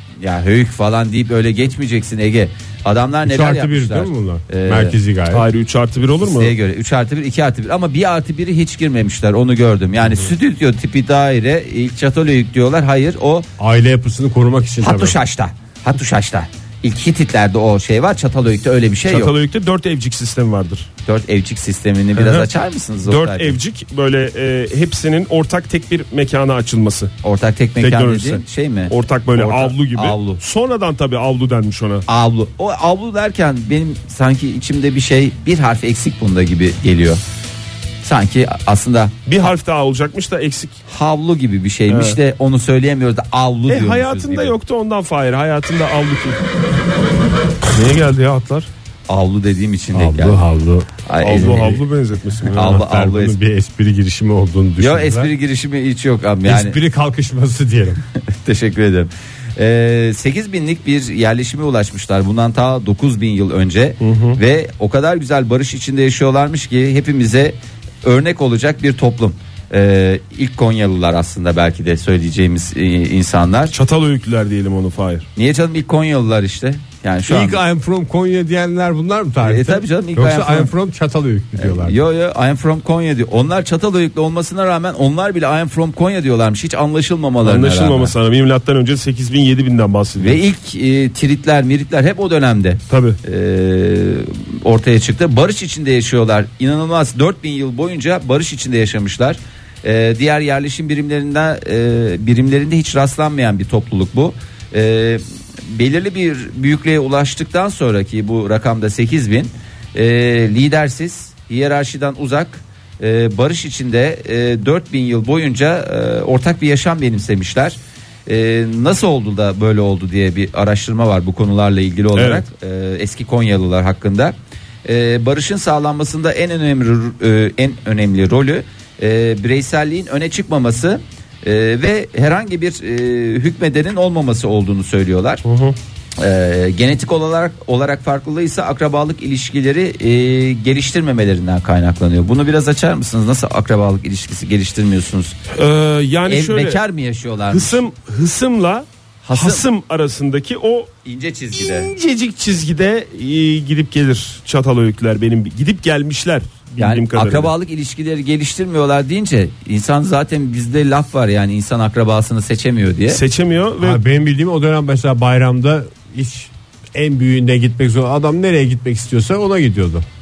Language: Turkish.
ya höyük falan deyip öyle geçmeyeceksin Ege. Adamlar 3 neler artı 1 yapmışlar. değil mi bunlar? Ee, Merkezi gayet. Tarih 3 artı 1 olur mu? Listeye göre 3 artı 1 2 artı 1 ama 1 artı 1'i hiç girmemişler onu gördüm. Yani stüdyo tipi daire ilk çatolöyük diyorlar hayır o Aile yapısını korumak için tabii. Hatuşaş'ta. Hatuşaş'ta. İlk Hititlerde o şey var. Çatalhöyük'te öyle bir şey yok. Çatalhöyük'te dört evcik sistemi vardır. Dört evcik sistemini biraz Hı hı. açar mısınız? Dört Oktay Bey? evcik böyle e, hepsinin ortak tek bir mekana açılması. Ortak tek mekan Teknolojisi. dediğin şey mi? Ortak böyle Ortak- avlu gibi. Avlu. Sonradan tabii avlu denmiş ona. Avlu. O avlu derken benim sanki içimde bir şey bir harf eksik bunda gibi geliyor. Sanki aslında Bir harf daha olacakmış da eksik. E, havlu gibi bir şeymiş Evet. de onu söyleyemiyoruz da avlu E, diyormuşuz hayatında gibi. yoktu ondan Fahir. Hayatında avlu ki. Niye geldi ya atlar? Avlu dediğim için denk geldi. Havlu havlu. Ay, Avlu elimi- havlu benzetmesi mi? Avlu Hatta avlu bunun espri. bir espri girişimi olduğunu düşündüler. Yo espri girişimi hiç yok abi yani. Espri kalkışması diyelim. Teşekkür ederim. Ee, 8 binlik bir yerleşime ulaşmışlar bundan ta 9 bin yıl önce ve o kadar güzel barış içinde yaşıyorlarmış ki hepimize örnek olacak bir toplum. Ee, ilk Konyalılar aslında belki de söyleyeceğimiz e, insanlar. Çatal öyküler diyelim onu Fahir. Niye canım ilk Konyalılar işte? Yani şu ilk an. I'm from Konya diyenler bunlar mı tarihte? E, tabii canım, ilk Yoksa I I'm am from, from- E, Çatalhöyük mü diyorlar? Yo yo I am from Konya diyor. Onlar Çatalhöyük'lü olmasına rağmen onlar bile I am from Konya diyorlarmış. Hiç anlaşılmamalarına rağmen. Anlaşılmaması sana milattan önce 8000 7000'den bahsediyor. Ve ilk e, tiritler miritler hep o dönemde. Tabii. e, ortaya çıktı. Barış içinde yaşıyorlar. İnanılmaz 4000 yıl boyunca barış içinde yaşamışlar. E, diğer yerleşim birimlerinde e, birimlerinde hiç rastlanmayan bir topluluk bu. E, belirli bir büyüklüğe ulaştıktan sonraki bu rakamda 8000 e, lidersiz, hiyerarşiden uzak e, barış içinde e, 4000 yıl boyunca e, ortak bir yaşam benimsemişler. E, nasıl oldu da böyle oldu diye bir araştırma var bu konularla ilgili olarak e, eski Konyalılar hakkında. E, barışın sağlanmasında en önemli e, en önemli rolü e, bireyselliğin öne çıkmaması e, ve herhangi bir e, hükmedenin olmaması olduğunu söylüyorlar. E, genetik olarak olarak farklılığı ise akrabalık ilişkileri e, geliştirmemelerinden kaynaklanıyor. Bunu biraz açar mısınız? Nasıl akrabalık ilişkisi geliştirmiyorsunuz? Ee, yani Ev şöyle bekar mı yaşıyorlar? hısım hısımla Hasım. hasım arasındaki o İnce çizgide. incecik çizgide e, gidip gelir çatal öyküler benim gidip gelmişler bildiğim Yani kadarıyla. akrabalık ilişkileri geliştirmiyorlar deyince insan zaten bizde laf var yani insan akrabasını seçemiyor diye. seçemiyor ve Ha, benim bildiğim o dönem mesela bayramda hiç en büyüğünde gitmek zorunda. Adam nereye gitmek istiyorsa ona gidiyordu.